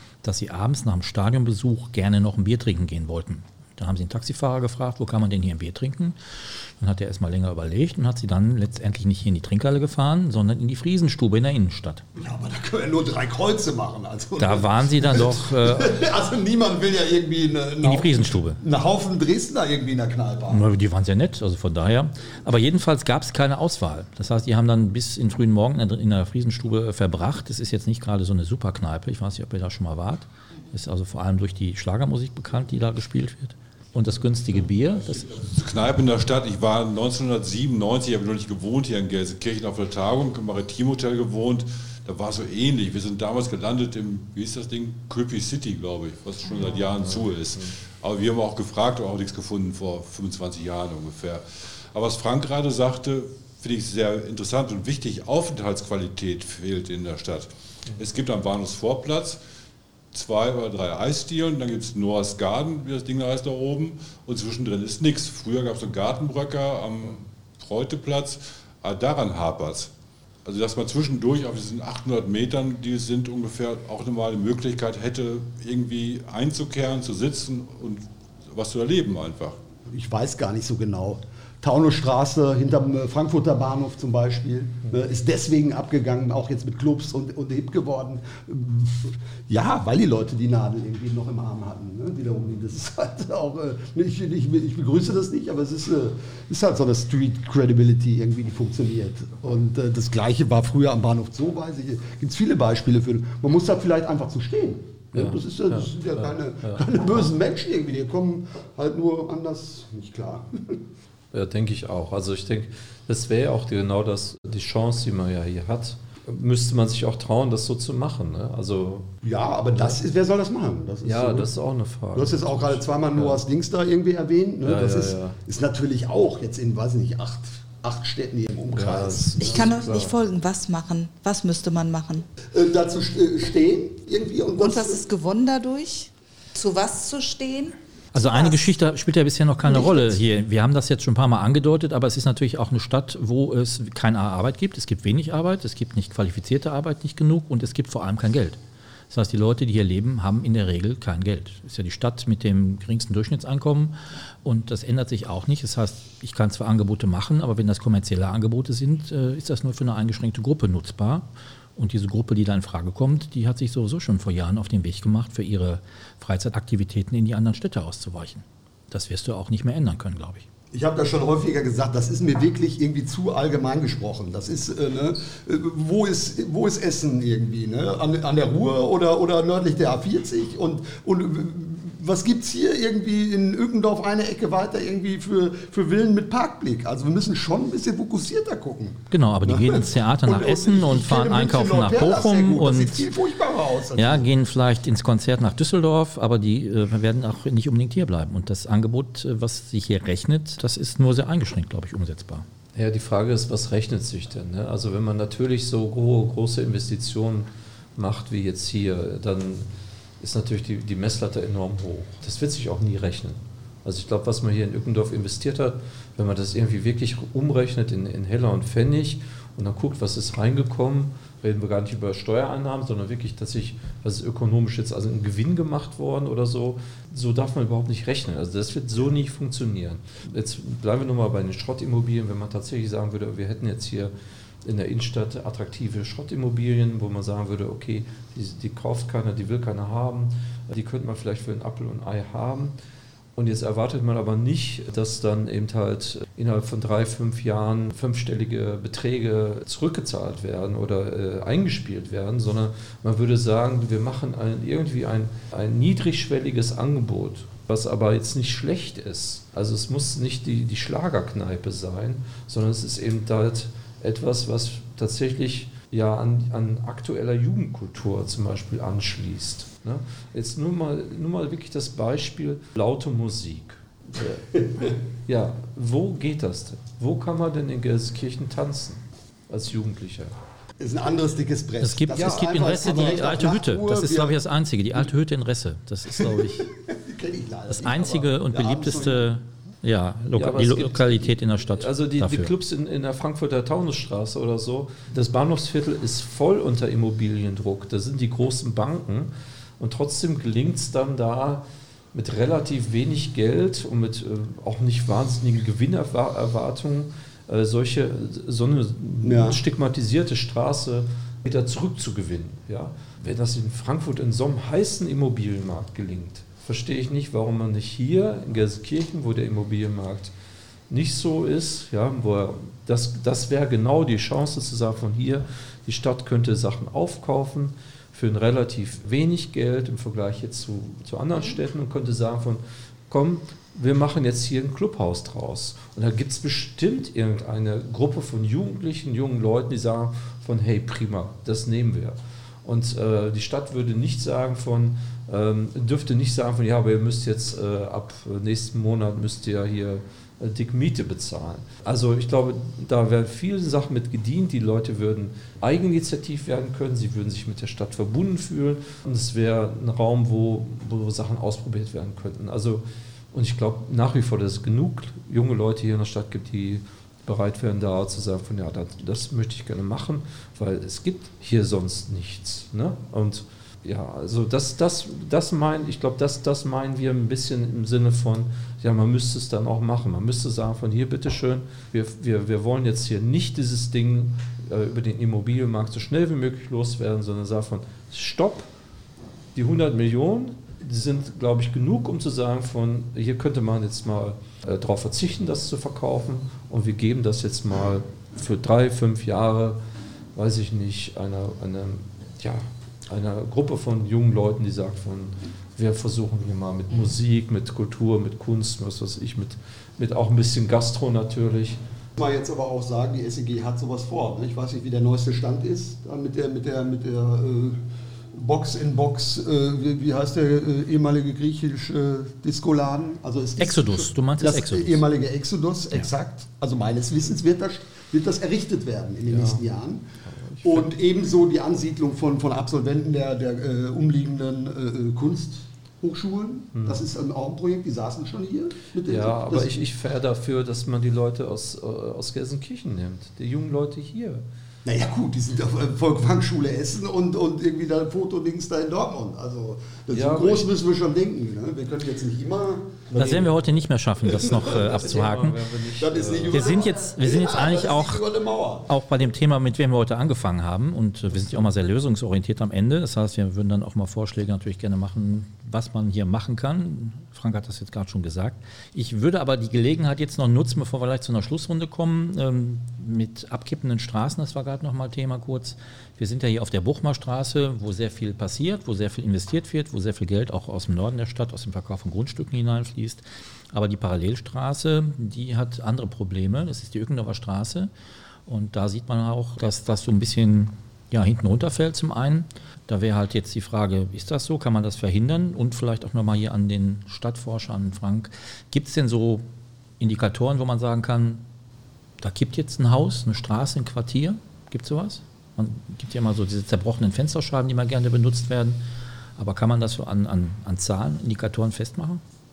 dass sie abends nach dem Stadionbesuch gerne noch ein Bier trinken gehen wollten. Dann haben sie einen Taxifahrer gefragt, wo kann man denn hier ein Bier trinken? Dann hat er erstmal länger überlegt und hat sie dann letztendlich nicht hier in die Trinkhalle gefahren, sondern in die Friesenstube in der Innenstadt. Ja, aber da können wir nur drei Kreuze machen. Also, Da waren sie dann doch äh, also niemand will ja irgendwie eine, in die Friesenstube. einen Haufen Dresdner irgendwie in der Kneipe haben. Die waren sehr nett, also von daher. Aber jedenfalls gab es keine Auswahl. Das heißt, die haben dann bis in den frühen Morgen in der- in der Friesenstube äh, verbracht. Das ist jetzt nicht gerade so eine Superkneipe. Ich weiß nicht, ob ihr da schon mal wart. Ist also vor allem durch die Schlagermusik bekannt, die da gespielt wird. Und das günstige Bier. Das, Kneipe in der Stadt. Ich war 1997, habe noch nicht gewohnt, hier in Gelsenkirchen auf der Tagung, im Maritimhotel gewohnt. da war es so ähnlich. Wir sind damals gelandet im, wie ist das Ding? Köpi City, glaube ich, was schon seit Jahren zu ist. Aber wir haben auch gefragt und auch nichts gefunden vor 25 Jahren ungefähr. Aber was Frank gerade sagte, finde ich sehr interessant und wichtig, Aufenthaltsqualität fehlt in der Stadt. Es gibt am Bahnhofsvorplatz zwei oder drei Eisdielen, dann gibt es Noahs Garden, wie das Ding heißt da oben, und zwischendrin ist nichts. Früher gab es einen Gartenbröcker am Freuteplatz, aber daran hapert es. Also dass man zwischendurch auf diesen 800 Metern, die es sind ungefähr, auch nochmal die Möglichkeit hätte, irgendwie einzukehren, zu sitzen und was zu erleben einfach. Ich weiß gar nicht so genau. Taunusstraße hinterm äh, Frankfurter Bahnhof zum Beispiel, ne, ist deswegen abgegangen, auch jetzt mit Clubs und, und hip geworden. Ja, weil die Leute die Nadel irgendwie noch im Arm hatten. Ne? Wiederum, das ist halt auch, äh, ich, ich, ich, begrüße das nicht, aber es ist, äh, ist halt so eine Street Credibility irgendwie, die funktioniert. Und äh, das Gleiche war früher am Bahnhof Zoo, weiß ich, gibt es viele Beispiele für. Man muss da vielleicht einfach zu stehen. Ja, das, ist, das sind ja, keine, keine bösen Menschen irgendwie, die kommen halt nur anders nicht klar. Ja, denke ich auch. Also ich denke, das wäre auch genau das, die Chance, die man ja hier hat. Müsste man sich auch trauen, das so zu machen. Ne? Also, ja, aber das ist, wer soll das machen? Das ja, so, das ist auch eine Frage. Du hast jetzt auch gerade zweimal Noahs ja. Dings da irgendwie erwähnt. Ne? Ja, das ja, ist, ist natürlich auch jetzt in, weiß nicht, acht, acht Städten hier im Umkreis. ich kann euch nicht folgen. Was machen? Was müsste man machen? Äh, dazu äh, stehen irgendwie. Und, und was ist gewonnen dadurch? Zu was zu stehen? Also eine Geschichte spielt ja bisher noch keine Nicht Rolle hier. Wir haben das jetzt schon ein paar Mal angedeutet, aber es ist natürlich auch eine Stadt, wo es keine Arbeit gibt. Es gibt wenig Arbeit, es gibt nicht qualifizierte Arbeit, nicht genug und es gibt vor allem kein Geld. Das heißt, die Leute, die hier leben, haben in der Regel kein Geld. Das ist ja die Stadt mit dem geringsten Durchschnittseinkommen und das ändert sich auch nicht. Das heißt, ich kann zwar Angebote machen, aber wenn das kommerzielle Angebote sind, äh, ist das nur für eine eingeschränkte Gruppe nutzbar. Und diese Gruppe, die da in Frage kommt, die hat sich sowieso schon vor Jahren auf den Weg gemacht, für ihre Freizeitaktivitäten in die anderen Städte auszuweichen. Das wirst du auch nicht mehr ändern können, glaube ich. Ich habe das schon häufiger gesagt, das ist mir wirklich irgendwie zu allgemein gesprochen. Das ist, äh, ne, äh, wo, ist wo ist Essen irgendwie? Ne? An, an der Ruhr oder, oder nördlich der A40? Und, und was gibt es hier irgendwie in Ückendorf eine Ecke weiter irgendwie für, für Villen mit Parkblick? Also wir müssen schon ein bisschen fokussierter gucken. Genau, aber die gehen ins Theater nach und, Essen und, und fahren einkaufen nach Bochum und das sieht viel furchtbarer aus. Ja, gehen vielleicht ins Konzert nach Düsseldorf, aber die äh, werden auch nicht unbedingt hier bleiben. Und das Angebot, äh, was sich hier rechnet, das ist nur sehr eingeschränkt, glaube ich, umsetzbar. Ja, die Frage ist, was rechnet sich denn? Ne? Also wenn man natürlich so große Investitionen macht wie jetzt hier, dann ist natürlich die, die Messlatte enorm hoch. Das wird sich auch nie rechnen. Also ich glaube, was man hier in Ückendorf investiert hat, wenn man das irgendwie wirklich umrechnet in, in Heller und Pfennig und dann guckt, was ist reingekommen, reden wir gar nicht über Steuereinnahmen, sondern wirklich, dass sich, was ist ökonomisch jetzt, also ein Gewinn gemacht worden oder so, so darf man überhaupt nicht rechnen. Also das wird so nicht funktionieren. Jetzt bleiben wir nochmal bei den Schrottimmobilien, wenn man tatsächlich sagen würde, wir hätten jetzt hier in der Innenstadt attraktive Schrottimmobilien, wo man sagen würde, okay, die, die kauft keiner, die will keiner haben, die könnte man vielleicht für ein Apfel und Ei haben. Und jetzt erwartet man aber nicht, dass dann eben halt innerhalb von drei, fünf Jahren fünfstellige Beträge zurückgezahlt werden oder äh, eingespielt werden, sondern man würde sagen, wir machen ein, irgendwie ein, ein niedrigschwelliges Angebot, was aber jetzt nicht schlecht ist. Also es muss nicht die, die Schlagerkneipe sein, sondern es ist eben halt etwas, was tatsächlich ja an, an aktueller Jugendkultur zum Beispiel anschließt. Ne? Jetzt nur mal, nur mal wirklich das Beispiel laute Musik. ja, wo geht das denn? Wo kann man denn in Gelsenkirchen tanzen als Jugendlicher? Das ist ein anderes dickes Brett. Es gibt, es gibt in Resse die alte Hütte. Das ist, glaube ich, das Einzige. Die alte Hütte in Resse. Das ist, glaube ich, das einzige und beliebteste ja, Loka ja die Lokalität in der Stadt. Also die, die Clubs in, in, der Frankfurter Taunusstraße oder so, das Bahnhofsviertel ist voll unter Immobiliendruck. Da sind die großen Banken und trotzdem gelingt es dann da mit relativ wenig Geld und mit äh, auch nicht wahnsinnigen Gewinnerwartungen äh, solche, so eine ja. stigmatisierte Straße wieder zurückzugewinnen. Ja? Wenn das in Frankfurt in so einem heißen Immobilienmarkt gelingt, verstehe ich nicht, warum man nicht hier in Gelsenkirchen, wo der Immobilienmarkt nicht so ist, ja, wo er, das, das wäre genau die Chance zu sagen, von hier, die Stadt könnte Sachen aufkaufen für ein relativ wenig Geld im Vergleich jetzt zu, zu anderen Städten und könnte sagen von, komm, wir machen jetzt hier ein Clubhaus draus. Und da gibt es bestimmt irgendeine Gruppe von Jugendlichen, jungen Leuten, die sagen von, hey, prima, das nehmen wir. Und äh, die Stadt würde nicht sagen von, ähm, dürfte nicht sagen von, ja, aber ihr müsst jetzt äh, ab nächsten Monat müsst ihr hier dick Miete bezahlen. Also ich glaube, da wären viele Sachen mit gedient. Die Leute würden eigeninitiativ werden können, sie würden sich mit der Stadt verbunden fühlen und es wäre ein Raum, wo, wo Sachen ausprobiert werden könnten. Also und ich glaube nach wie vor, dass es genug junge Leute hier in der Stadt gibt, die bereit wären, da zu sagen, von ja, das, das möchte ich gerne machen, weil es gibt hier sonst nichts. Ne? Und ja, also das, das, das meinen, ich glaube, das, das meinen wir ein bisschen im Sinne von, ja, man müsste es dann auch machen. Man müsste sagen, von hier bitteschön, wir, wir, wir wollen jetzt hier nicht dieses Ding äh, über den Immobilienmarkt so schnell wie möglich loswerden, sondern sagen von, stopp, die 100 Millionen, die sind, glaube ich, genug, um zu sagen, von hier könnte man jetzt mal äh, darauf verzichten, das zu verkaufen und wir geben das jetzt mal für drei, fünf Jahre, weiß ich nicht, einer, einer, ja, einer Gruppe von jungen Leuten, die sagt von, wir versuchen hier mal mit Musik, mit Kultur, mit Kunst, was weiß ich, mit, mit auch ein bisschen Gastro natürlich. Mal jetzt aber auch sagen, die SEG hat sowas vor. Ne? Ich weiß nicht, wie der neueste Stand ist mit der, mit der, mit der äh Box in Box, äh, wie, wie, heißt der äh, ehemalige griechische Diskoladen? Also es Exodus, du meinst das Exodus. ehemalige Exodus, ja. exakt. Also meines Wissens wird das, wird das errichtet werden in den ja. nächsten Jahren. Und ebenso die Ansiedlung von, von Absolventen der, der äh, umliegenden äh, äh Kunsthochschulen. Hm. Das ist ein Projekt, die saßen schon hier. ja, aber ich, ich fähre dafür, dass man die Leute aus, äh, aus Gelsenkirchen nimmt, die jungen Leute hier. Naja gut, die sind auf der Volkswagenschule Essen und, und irgendwie da Fotodings da in Dortmund. Also ja, so groß müssen wir schon denken. Ne? Wir können jetzt nicht immer. Das werden wir heute nicht mehr schaffen, das noch äh, abzuhaken. Wir, wir sind jetzt, wir sind jetzt eigentlich auch, auch bei dem Thema, mit dem wir heute angefangen haben. Und äh, wir sind ja auch mal sehr lösungsorientiert am Ende. Das heißt, wir würden dann auch mal Vorschläge natürlich gerne machen, was man hier machen kann. Frank hat das jetzt gerade schon gesagt. Ich würde aber die Gelegenheit jetzt noch nutzen, bevor wir gleich zu einer Schlussrunde kommen, ähm, mit abkippenden Straßen, das war gerade noch mal Thema kurz. Wir sind ja hier auf der Buchmarstraße, wo sehr viel passiert, wo sehr viel investiert wird, wo sehr viel Geld auch aus dem Norden der Stadt, aus dem Verkauf von Grundstücken hineinfließt. Aber die Parallelstraße, die hat andere Probleme. Das ist die Ückendorfer Straße. Und da sieht man auch, dass das so ein bisschen ja, hinten runterfällt zum einen. Da wäre halt jetzt die Frage, ist das so? Kann man das verhindern? Und vielleicht auch nochmal hier an den Stadtforscher, an Frank. Gibt es denn so Indikatoren, wo man sagen kann, da kippt jetzt ein Haus, eine Straße, ein Quartier? Gibt es sowas? Man gibt ja immer so diese zerbrochenen Fensterscheiben, die mal gerne benutzt werden. Aber kann man das so an, an, an Zahlen, Indikatoren festmachen?